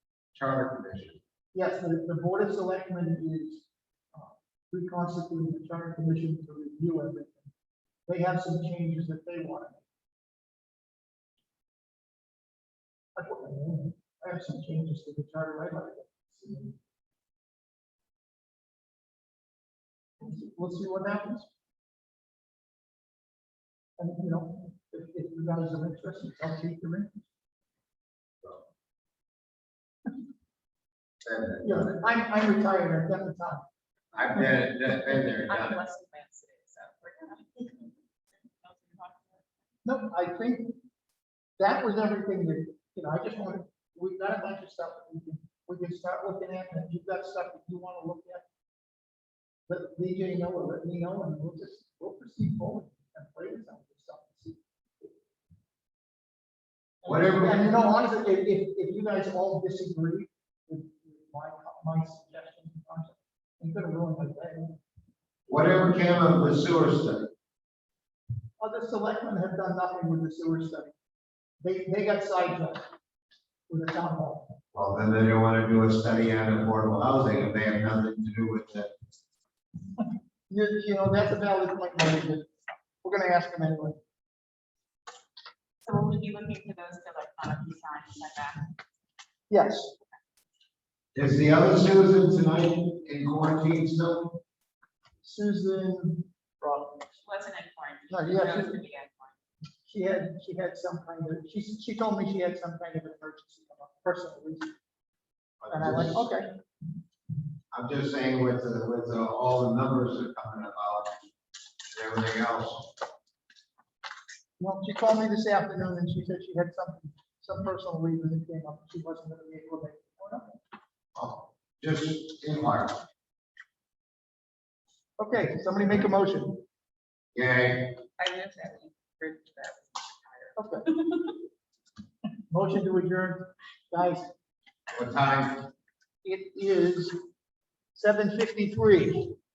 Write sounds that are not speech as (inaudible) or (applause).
charter commission. Yes, the, the board of selectmen is uh, reconstituting the charter commission to review everything. They have some changes that they want. to make. That's what I mean. I have some changes to the charter right away. We'll see what happens. And, you know, if, if you guys are interested, I'll keep them in. And Yeah, I'm, I'm retired, I've got the time. I've been, been there, I'm done (laughs) it. blessed with my today, so we're gonna. No, I think that was everything that, you know, I just wanted, we've got a bunch of stuff that we can, we can start looking at, and if you've got stuff that you wanna look at. Let BJ know, or let me know, and we'll just, we'll proceed forward and play with some of this stuff. and see. Whatever we- And you know, honestly, if, if, if you guys all disagree with with my, my suggestion, I'm gonna ruin my day. Whatever came of the sewer study, Other selectmen have done nothing with the sewer study. They, they got sidetracked with the town hall. well, then they don't wanna do a study on affordable housing if they have nothing to do with it. You, you know, that's a valid point, Mary, but we're gonna ask them anyway. So we'll be looking for those to like, kind of be signed, sent back. Yes, Is the other Susan tonight in quarantine still? Susan, Rob, She wasn't in quarantine. No, She yeah, chose she- to be in quarantine. she had, she had some kind of, she, she told me she had some kind of emergency, come up, personal reason. And I went, okay, I'm just saying with, the- with the- all the numbers that are coming about and everything else. well, she called me this afternoon and she said she had something, some personal reason that came up, she wasn't gonna be able to make. it. Oh, no. Oh, Just inquire. "Oh, Okay, somebody make a motion, Yay, I live that way. Bridge that. okay. (laughs) Motion to adjourn, guys. what time? It is seven fifty-three.